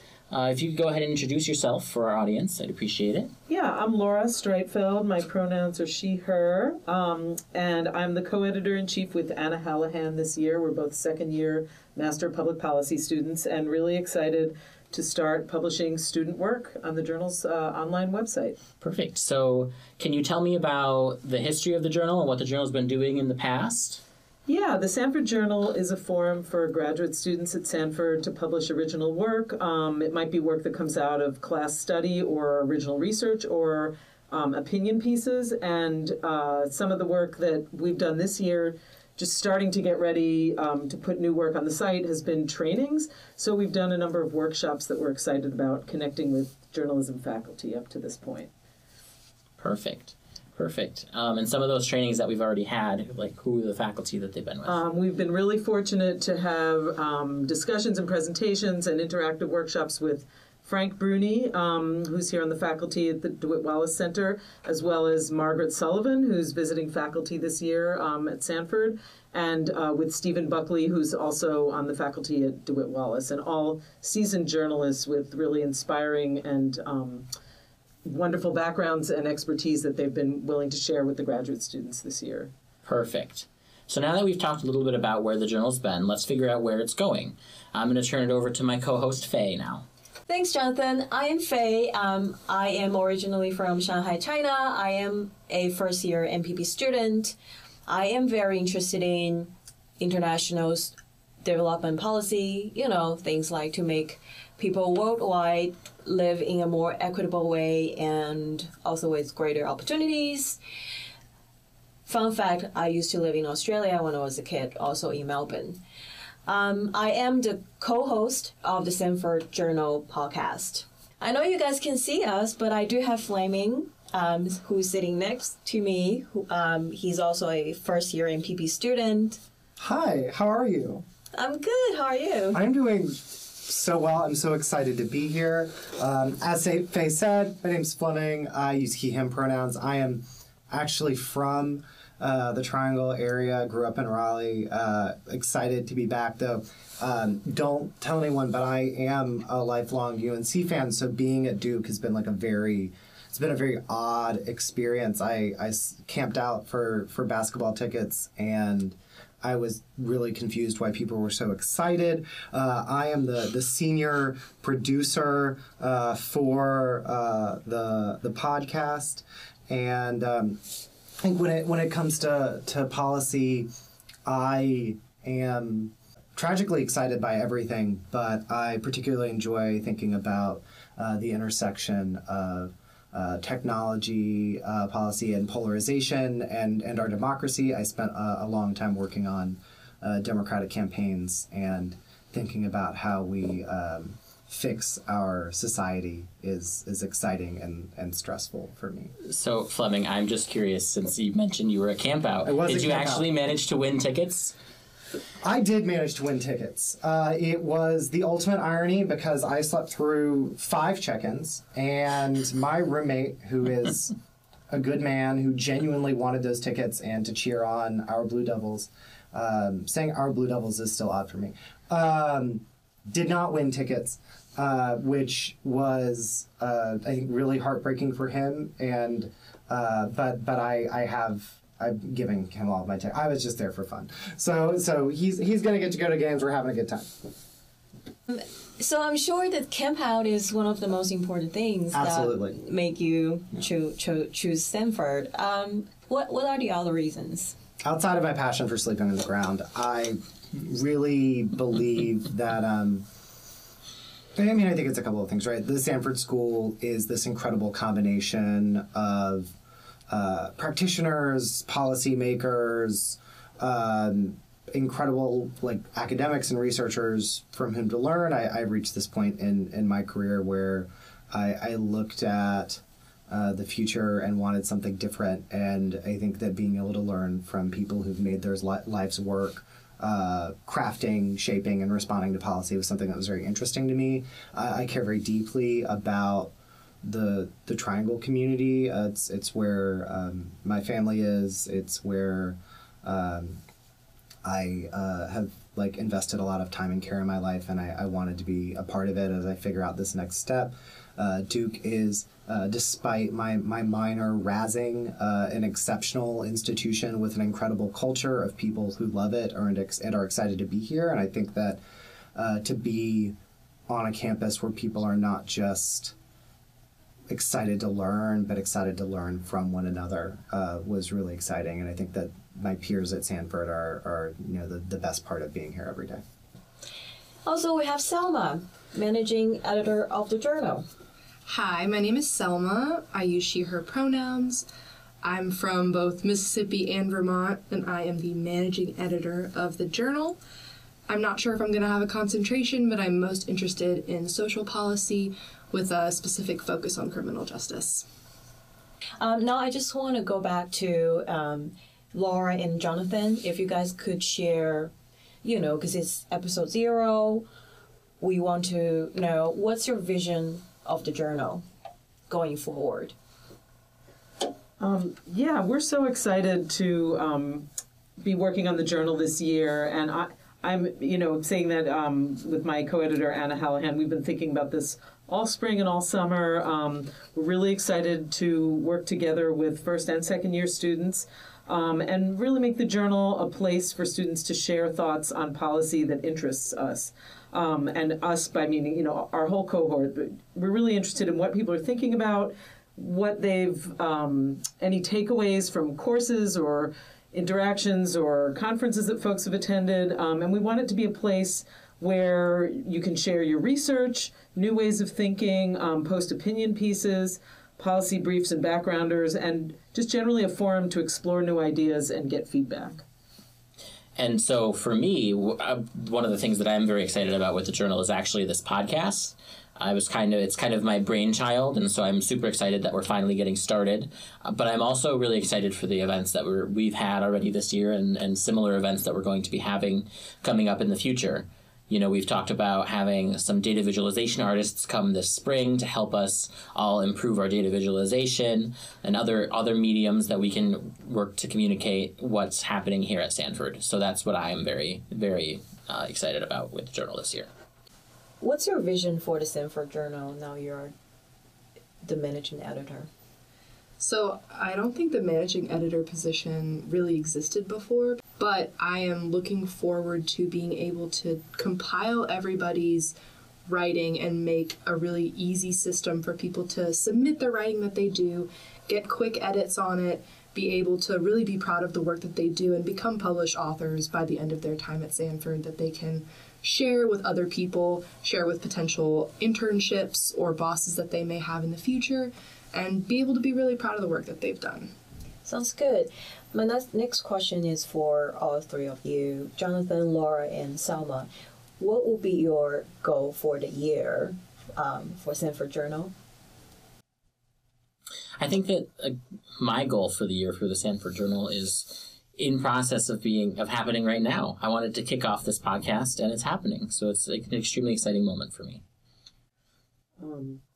Uh, if you could go ahead and introduce yourself for our audience, I'd appreciate it. Yeah, I'm Laura Streitfeld. My pronouns are she, her. Um, and I'm the co editor in chief with Anna Hallahan this year. We're both second year Master of Public Policy students and really excited to start publishing student work on the journal's uh, online website. Perfect. So, can you tell me about the history of the journal and what the journal's been doing in the past? Yeah, the Sanford Journal is a forum for graduate students at Sanford to publish original work. Um, it might be work that comes out of class study or original research or um, opinion pieces. And uh, some of the work that we've done this year, just starting to get ready um, to put new work on the site, has been trainings. So we've done a number of workshops that we're excited about connecting with journalism faculty up to this point. Perfect. Perfect. Um, and some of those trainings that we've already had, like who are the faculty that they've been with? Um, we've been really fortunate to have um, discussions and presentations and interactive workshops with Frank Bruni, um, who's here on the faculty at the DeWitt Wallace Center, as well as Margaret Sullivan, who's visiting faculty this year um, at Sanford, and uh, with Stephen Buckley, who's also on the faculty at DeWitt Wallace, and all seasoned journalists with really inspiring and um, wonderful backgrounds and expertise that they've been willing to share with the graduate students this year. Perfect. So now that we've talked a little bit about where the journal's been, let's figure out where it's going. I'm going to turn it over to my co-host Faye now. Thanks, Jonathan. I am Faye. Um, I am originally from Shanghai, China. I am a first year MPP student. I am very interested in international development policy, you know, things like to make people worldwide live in a more equitable way and also with greater opportunities. Fun fact I used to live in Australia when I was a kid, also in Melbourne. Um, I am the co host of the Sanford Journal podcast. I know you guys can see us, but I do have Fleming, um, who's sitting next to me. Who, um, he's also a first year MPP student. Hi, how are you? I'm good. How are you? I'm doing so well. I'm so excited to be here. Um, as Faye said, my name's Fleming. I use he, him pronouns. I am actually from uh, the Triangle area, grew up in Raleigh. Uh, excited to be back though. Um, don't tell anyone, but I am a lifelong UNC fan, so being at Duke has been like a very it's been a very odd experience. I, I camped out for, for basketball tickets and I was really confused why people were so excited. Uh, I am the, the senior producer uh, for uh, the the podcast, and um, I think when it when it comes to to policy, I am tragically excited by everything, but I particularly enjoy thinking about uh, the intersection of uh, technology uh, policy and polarization and, and our democracy. I spent a, a long time working on uh, democratic campaigns and thinking about how we um, fix our society is is exciting and, and stressful for me. So Fleming, I'm just curious since you mentioned you were a campout. Did you actually out. manage to win tickets? I did manage to win tickets. Uh, it was the ultimate irony because I slept through five check ins, and my roommate, who is a good man who genuinely wanted those tickets and to cheer on our Blue Devils, um, saying our Blue Devils is still odd for me, um, did not win tickets. Uh, which was uh, I think really heartbreaking for him, and uh, but but I I have I'm giving him all of my time. I was just there for fun. So so he's he's gonna get to go to games. We're having a good time. So I'm sure that camp out is one of the most important things Absolutely. that make you cho- cho- choose Sanford. Um, what what are the other reasons? Outside of my passion for sleeping on the ground, I really believe that. Um, I mean, I think it's a couple of things, right? The Sanford School is this incredible combination of uh, practitioners, policymakers, um, incredible like academics and researchers from whom to learn. I, I reached this point in, in my career where I, I looked at uh, the future and wanted something different. And I think that being able to learn from people who've made their li- life's work uh, crafting, shaping, and responding to policy was something that was very interesting to me. I, I care very deeply about the the Triangle community. Uh, it's it's where um, my family is. It's where um, I uh, have like invested a lot of time and care in my life, and I, I wanted to be a part of it as I figure out this next step. Uh, Duke is, uh, despite my, my minor razzing, uh, an exceptional institution with an incredible culture of people who love it and, ex- and are excited to be here. And I think that uh, to be on a campus where people are not just excited to learn, but excited to learn from one another uh, was really exciting. And I think that my peers at Sanford are, are you know, the, the best part of being here every day. Also, we have Selma, managing editor of the journal. Hi, my name is Selma. I use she, her pronouns. I'm from both Mississippi and Vermont, and I am the managing editor of the journal. I'm not sure if I'm going to have a concentration, but I'm most interested in social policy with a specific focus on criminal justice. Um, now, I just want to go back to um, Laura and Jonathan. If you guys could share, you know, because it's episode zero, we want to know what's your vision of the journal going forward? Um, yeah, we're so excited to um, be working on the journal this year, and I, I'm, you know, saying that um, with my co-editor Anna Hallahan. We've been thinking about this all spring and all summer. Um, we're really excited to work together with first and second year students. Um, and really make the journal a place for students to share thoughts on policy that interests us. Um, and us by meaning, you know, our whole cohort. We're really interested in what people are thinking about, what they've, um, any takeaways from courses or interactions or conferences that folks have attended. Um, and we want it to be a place where you can share your research, new ways of thinking, um, post opinion pieces, policy briefs and backgrounders, and just generally a forum to explore new ideas and get feedback. And so for me, uh, one of the things that I'm very excited about with the journal is actually this podcast. I was kind of it's kind of my brainchild, and so I'm super excited that we're finally getting started. Uh, but I'm also really excited for the events that we're we've had already this year, and and similar events that we're going to be having coming up in the future. You know, we've talked about having some data visualization artists come this spring to help us all improve our data visualization and other other mediums that we can work to communicate what's happening here at Sanford. So that's what I am very very uh, excited about with the journal this year. What's your vision for the Sanford Journal now you're the managing editor? So, I don't think the managing editor position really existed before, but I am looking forward to being able to compile everybody's writing and make a really easy system for people to submit the writing that they do, get quick edits on it, be able to really be proud of the work that they do, and become published authors by the end of their time at Sanford that they can share with other people, share with potential internships or bosses that they may have in the future, and be able to be really proud of the work that they've done. Sounds good. My next, next question is for all three of you Jonathan, Laura, and Selma. What will be your goal for the year um, for Sanford Journal? I think that uh, my goal for the year for the Sanford Journal is in process of being of happening right now. I wanted to kick off this podcast, and it's happening. So it's like an extremely exciting moment for me. Um,